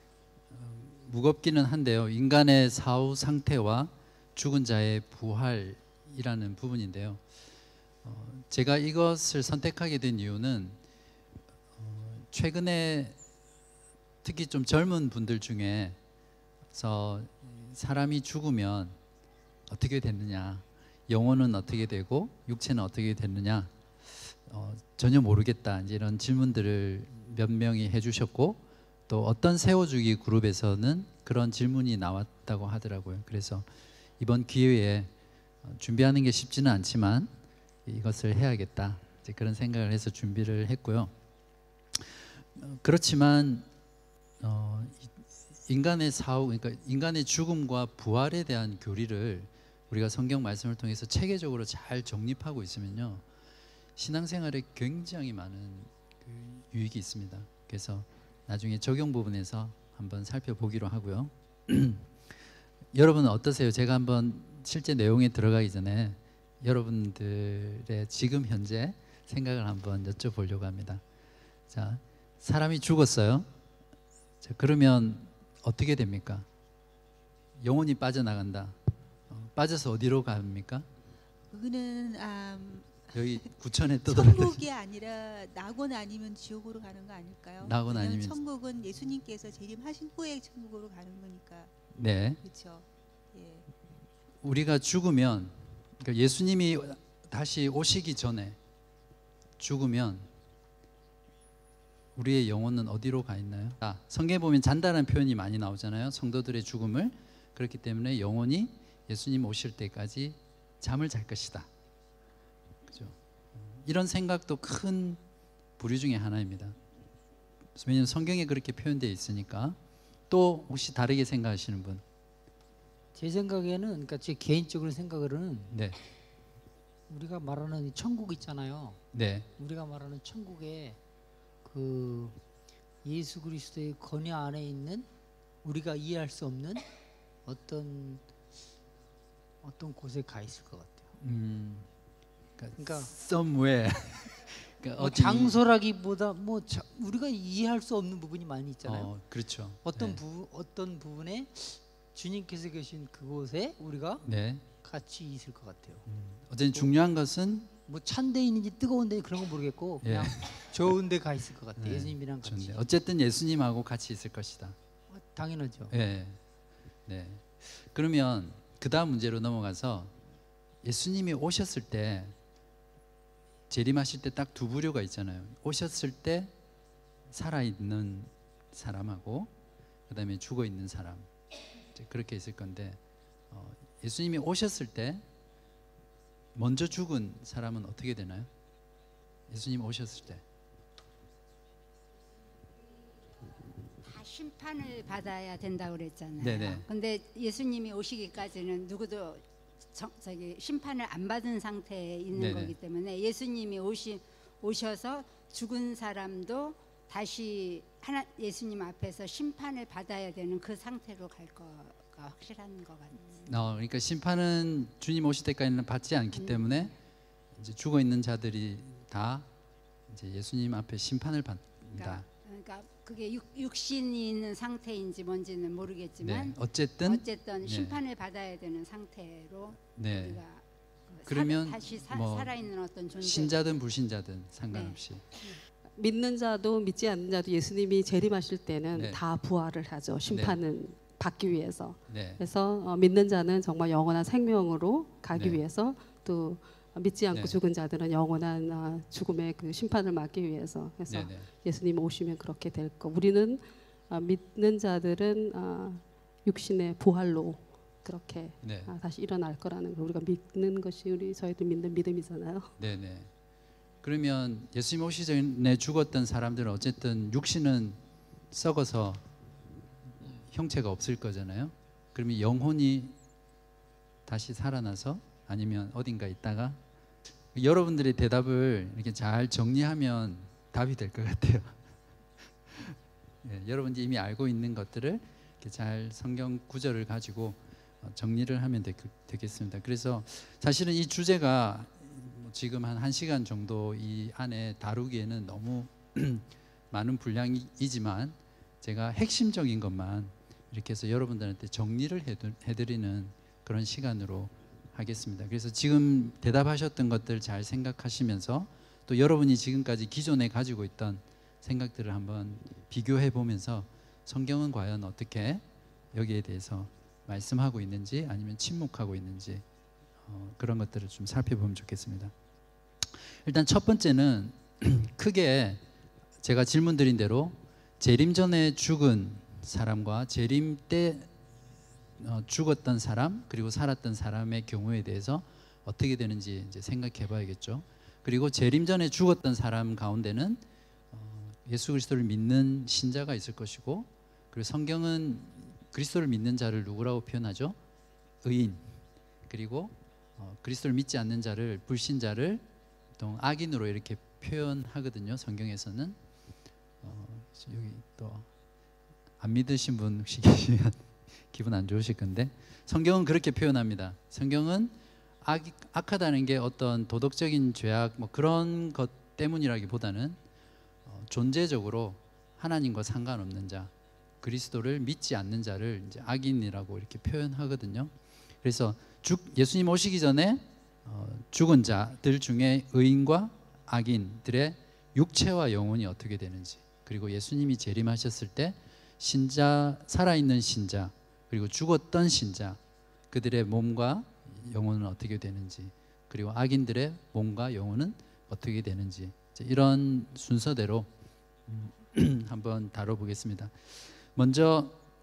어, 무겁기는 한데요. 인간의 사후 상태와 죽은 자의 부활이라는 부분인데요. 어, 제가 이것을 선택하게 된 이유는 어, 최근에 특히 좀 젊은 분들 중에서 사람이 죽으면 어떻게 됐느냐, 영혼은 어떻게 되고 육체는 어떻게 됐느냐 어, 전혀 모르겠다 이제 이런 질문들을 몇 명이 해주셨고 또 어떤 세워주기 그룹에서는 그런 질문이 나왔다고 하더라고요. 그래서 이번 기회에 어, 준비하는 게 쉽지는 않지만 이것을 해야겠다 그런 생각을 해서 준비를 했고요. 어, 그렇지만 어, 인간의 사후, 그러니까 인간의 죽음과 부활에 대한 교리를 우리가 성경 말씀을 통해서 체계적으로 잘 정립하고 있으면요 신앙생활에 굉장히 많은 그 유익이 있습니다. 그래서 나중에 적용 부분에서 한번 살펴보기로 하고요. 여러분은 어떠세요? 제가 한번 실제 내용에 들어가기 전에 여러분들의 지금 현재 생각을 한번 여쭤보려고 합니다. 자, 사람이 죽었어요. 자, 그러면 어떻게 됩니까? 영혼이 빠져나간다. 어, 빠져서 어디로 갑니까? 그거는 음, 여기 구천에 떠돌아다니. 천국이 아니라 낙원 아니면 지옥으로 가는 거 아닐까요? 낙원 아니면- 천국은 예수님께서 재림하신 후에 천국으로 가는 거니까 네. 그렇죠. 예. 우리가 죽으면 그러니까 예수님이 다시 오시기 전에 죽으면 우리의 영혼은 어디로 가 있나요? 아, 성경에 보면 잔다라는 표현이 많이 나오잖아요. 성도들의 죽음을 그렇기 때문에 영혼이 예수님 오실 때까지 잠을 잘 것이다. 그죠? 이런 생각도 큰 부류 중에 하나입니다. 왜냐하면 성경에 그렇게 표현되어 있으니까 또 혹시 다르게 생각하시는 분? 제 생각에는 그러니까 제 개인적으로 생각으로는 네, 우리가 말하는 이 천국 있잖아요. 네, 우리가 말하는 천국에 그 예수 그리스도의 권위 안에 있는 우리가 이해할 수 없는 어떤 어떤 곳에 가 있을 것 같아요. 음, 그러니까 somewhere. 그러니까 뭐 장소라기보다 뭐 자- 우리가 이해할 수 없는 부분이 많이 있잖아요. 어, 그렇죠. 어떤 네. 부 어떤 부분에 주님께서 계신 그곳에 우리가 네. 같이 있을 것 같아요. 어쨌든 중요한 것은 뭐 찬데 있는지 뜨거운데 그런 건 모르겠고 예. 그냥 좋은데 가 있을 것 같아요. 네, 예수님이랑 같이. 좋네. 어쨌든 예수님하고 같이 있을 것이다. 어, 당연하죠. 네. 네. 그러면 그 다음 문제로 넘어가서 예수님이 오셨을 때 재림하실 때 딱 두 부류가 있잖아요. 오셨을 때 살아 있는 사람하고 그 다음에 죽어 있는 사람 그렇게 있을 건데 어, 예수님이 오셨을 때 먼저 죽은 사람은 어떻게 되나요? 예수님 오셨을 때다 심판을 받아야 된다고 그랬잖아요. 네네. 근데 예수님이 오시기까지는 누구도 저, 저기 심판을 안 받은 상태에 있는 네네. 거기 때문에 예수님이 오시 오셔서 죽은 사람도 다시 하나 예수님 앞에서 심판을 받아야 되는 그 상태로 갈 거가 확실한 것 같아요. 어, 그러니까 심판은 주님 오실 때까지는 받지 않기 때문에 이제 죽어 있는 자들이 다 이제 예수님 앞에 심판을 받는다. 그러니까, 그게 육, 육신이 있는 상태인지 뭔지는 네, 모르겠지만 어쨌든 어쨌든 네. 심판을 받아야 되는 상태로 네, 우리가 그 그러면 사, 다시 사, 뭐 살아있는 어떤 존재 신자든 불신자든 상관없이 믿는 자도 믿지 않는 자도 예수님이 재림하실 때는 네. 다 부활을 하죠. 심판은 받기 위해서. 네, 그래서 어, 믿는 자는 정말 영원한 생명으로 가기 네. 위해서 또 믿지 않고 네. 죽은 자들은 영원한 아, 죽음의 그 심판을 막기 위해서 그래서 네, 네, 예수님 오시면 그렇게 될 거. 우리는 아, 믿는 자들은 아, 육신의 부활로 그렇게 네, 아, 다시 일어날 거라는 걸 우리가 믿는 것이 우리 저희들 믿는 믿음이잖아요. 네, 네. 그러면 예수님 오시기 전에 죽었던 사람들은 어쨌든 육신은 썩어서 형체가 없을 거잖아요. 그러면 영혼이 다시 살아나서 아니면 어딘가 있다가 여러분들의 대답을 이렇게 잘 정리하면 답이 될 것 같아요. 예, 여러분들이 이미 알고 있는 것들을 잘 성경 구절을 가지고 어, 정리를 하면 되, 되겠습니다. 그래서 사실은 이 주제가 뭐 지금 한 1시간 정도 이 안에 다루기에는 너무 많은 분량이지만 제가 핵심적인 것만 이렇게 해서 여러분들한테 정리를 해드- 해드리는 그런 시간으로 하겠습니다. 그래서 지금 대답하셨던 것들 잘 생각하시면서 또 여러분이 지금까지 기존에 가지고 있던 생각들을 한번 비교해 보면서 성경은 과연 어떻게 여기에 대해서 말씀하고 있는지 아니면 침묵하고 있는지 어, 그런 것들을 좀 살펴보면 좋겠습니다. 일단 첫 번째는 크게 제가 질문 드린 대로 재림 전에 죽은 사람과 재림 때 어, 죽었던 사람 그리고 살았던 사람의 경우에 대해서 어떻게 되는지 이제 생각해 봐야겠죠. 그리고 재림 전에 죽었던 사람 가운데는 어, 예수 그리스도를 믿는 신자가 있을 것이고 그리고 성경은 그리스도를 믿는 자를 누구라고 표현하죠? 의인. 그리고 어, 그리스도를 믿지 않는 자를 불신자를 보통 악인으로 이렇게 표현하거든요. 성경에서는 어, 여기 또 안 믿으신 분 혹시 계시면 기분 안 좋으실 건데 성경은 그렇게 표현합니다. 성경은 악, 악하다는 게 어떤 도덕적인 죄악 뭐 그런 것 때문이라기보다는 어, 존재적으로 하나님과 상관없는 자 그리스도를 믿지 않는 자를 이제 악인이라고 이렇게 표현하거든요. 그래서 죽, 예수님 오시기 전에 어, 죽은 자들 중에 의인과 악인들의 육체와 영혼이 어떻게 되는지 그리고 예수님이 재림하셨을 때 신자 살아있는 신자 그리고 죽었던 신자 그들의 몸과 영혼은 어떻게 되는지 그리고 악인들의 몸과 영혼은 어떻게 되는지 이런 순서대로 음, 한번 다뤄보겠습니다. 먼저